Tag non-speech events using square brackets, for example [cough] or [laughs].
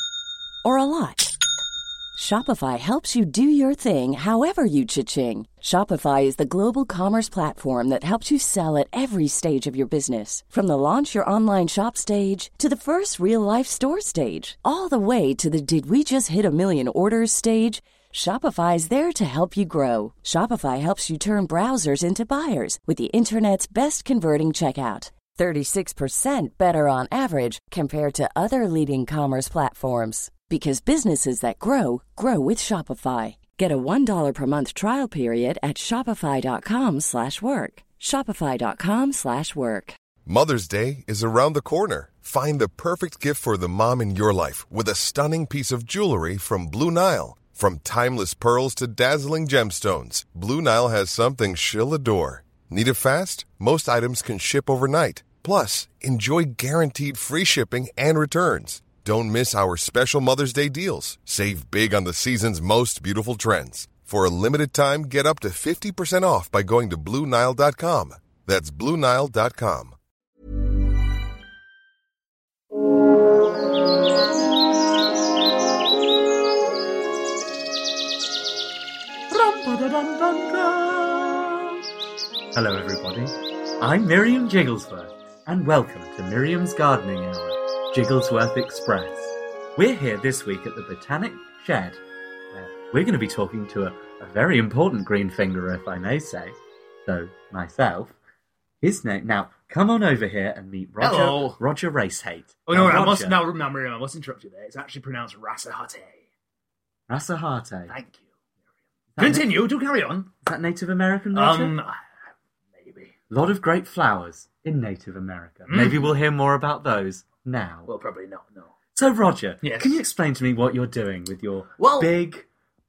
or a lot? Shopify helps you do your thing however you cha-ching. Shopify is the global commerce platform that helps you sell at every stage of your business. From the launch your online shop stage to the first real life store stage, all the way to the did we just hit a million orders stage. Shopify is there to help you grow. Shopify helps you turn browsers into buyers with the internet's best converting checkout. 36% better on average compared to other leading commerce platforms because businesses that grow grow with Shopify. Get a $1 per month trial period at shopify.com/work. shopify.com/work. Mother's Day is around the corner. Find the perfect gift for the mom in your life with a stunning piece of jewelry from Blue Nile. From timeless pearls to dazzling gemstones, Blue Nile has something she'll adore. Need it fast? Most items can ship overnight. Plus, enjoy guaranteed free shipping and returns. Don't miss our special Mother's Day deals. Save big on the season's most beautiful trends. For a limited time, get up to 50% off by going to BlueNile.com. That's BlueNile.com. Hello, everybody. I'm Miriam Jigglesworth, and welcome to Miriam's Gardening Hour, Jigglesworth Express. We're here this week at the Botanic Shed, where we're going to be talking to a, a very important green finger, if I may say, so myself. His name. Now, come on over here and meet Roger. Hello. Roger Racehate. Oh no, Now, I must Roger- no, no, Miriam, I must interrupt you there. It's actually pronounced Rasahate. Rasahate. Is Thank you. Continue. Do carry on. that Native American, Roger? Um, maybe lot of great flowers in Native America. Mm. Maybe we'll hear more about those now. well, probably not. No. [laughs] so, Roger, Yes. can you explain to me what you're doing with your Well- big